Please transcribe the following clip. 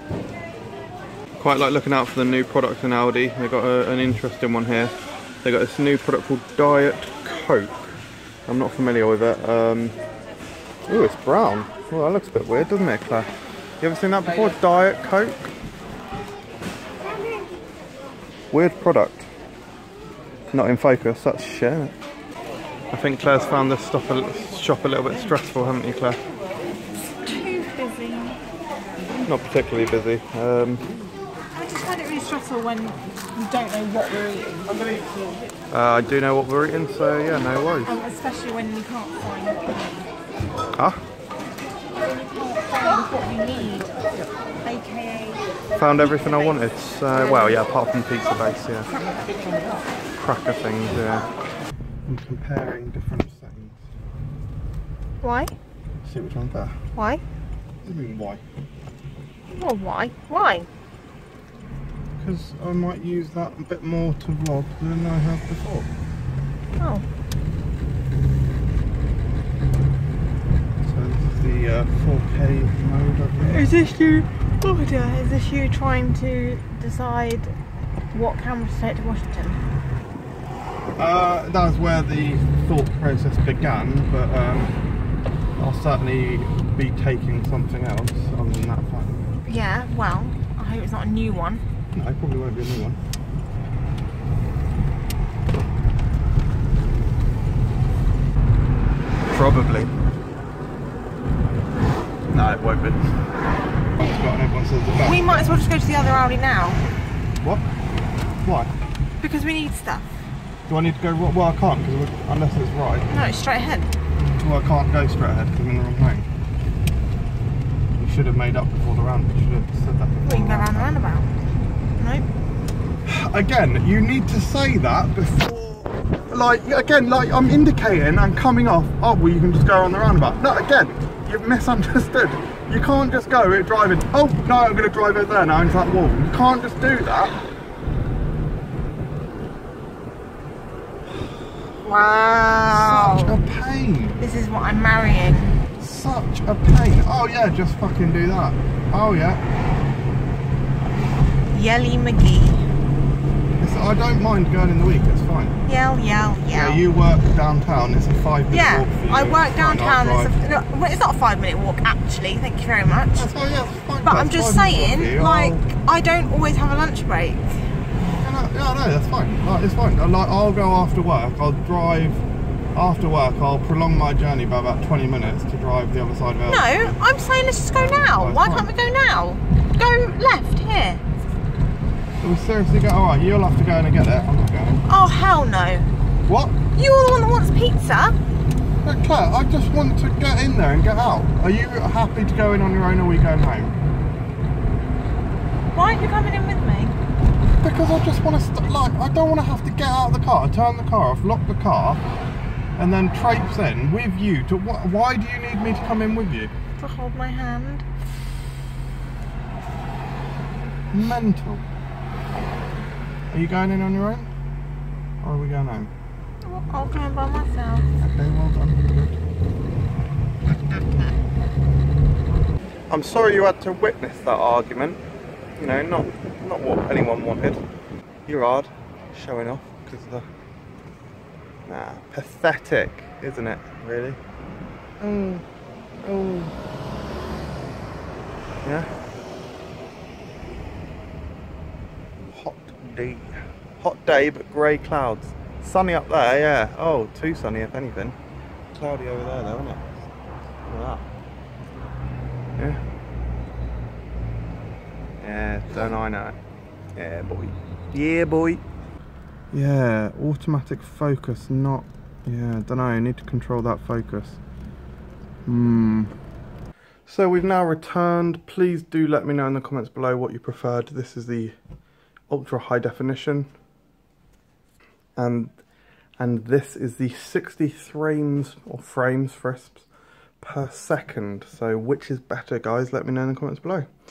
Quite like looking out for the new products in Aldi. They've got a, an interesting one here. They've got this new product called Diet Coke. I'm not familiar with it. Um, ooh, it's brown. Oh, that looks a bit weird, doesn't it, Claire? You ever seen that before? Diet Coke? Weird product. Not in focus, that's shit. I think Claire's found this stuff a, shop a little bit stressful, haven't you, Claire? Too busy. Not particularly busy. Um, I just find it really stressful when you don't know what we're eating. uh, I do know what we're eating, so yeah, no worries. And especially when you can't find, Huh? find need. AKA Found everything I wanted. So, well, yeah, apart from pizza base, yeah. Cracker things, yeah. I'm comparing different settings. Why? See which one's better. Why? What do you mean, why? Well, why? Why? Because I might use that a bit more to vlog than I have before. Oh. So this is the uh, 4K mode, I believe. Is this you? Oh dear, is this you trying to decide what camera to take to Washington? Uh, that was where the thought process began, but um, I'll certainly be taking something else other than that fine. Yeah, well, I hope it's not a new one. No, it probably won't be a new one. Probably. No, it won't be. It's got and everyone says the best. We might as well just go to the other Aldi now What? Why? because we need stuff. Do I need to go? Well, I can't because unless it's right. No, it's straight ahead. Well, I can't go straight ahead because I'm in the wrong lane. You should have made up before the round. You should have said that before. We can go the round the roundabout. Nope. Again, you need to say that before. Like again, like I'm indicating and coming off. Oh well, you can just go on the roundabout. No, again, you've misunderstood. You can't just go it driving. Oh no, I'm going to drive over there now into that wall. You can't just do that. Wow. Such a pain. This is what I'm marrying. Such a pain. Oh yeah, just fucking do that. Oh yeah. Yelly McGee. It's, I don't mind going in the week. It's fine. Yell, yell, yell. Yeah, you work downtown. It's a five minute Yeah, walk for you. I work downtown. It's, a, no, well, it's not a five minute walk actually. Thank you very much. That's fine, yeah, it's fine. But I'm just five minutes walk for saying, like, I'll- I don't always have a lunch break. Yeah, no, yeah, no, that's fine. Like, it's fine. I- Like, I'll go after work. I'll drive after work. I'll prolong my journey by about 20 minutes to drive the other side of it. No, I'm saying let's just go now. Why can't we go now? Go left here. We seriously go. All right, you'll have to go in and get it. I'm not going. Oh hell no! What? You're the one that wants pizza. Look, Claire, I just want to get in there and get out. Are you happy to go in on your own or are we going home? Why aren't you coming in with me? Because I just want to, st- like, I don't want to have to get out of the car, turn the car off, lock the car, and then traipse in with you. To wh- Why do you need me to come in with you? To hold my hand. Mental. Are you going in on your own? Or are we going home? Well, I'll go by myself. Okay, well done. I'm sorry you had to witness that argument. You know, not not what anyone wanted. You're hard, showing off because the nah, pathetic, isn't it? Really? Oh, oh, yeah. Hot hot day, but grey clouds. Sunny up there, yeah. Oh, too sunny if anything. Cloudy over there though, isn't it? Look at that. Yeah. Yeah, don't I know. Yeah, boy. Yeah, boy. Yeah, automatic focus, not. Yeah, don't know. I need to control that focus. Hmm. So we've now returned. Please do let me know in the comments below what you preferred. This is the ultra high definition. And and this is the 60 frames or frames frisps per second. So which is better guys? Let me know in the comments below.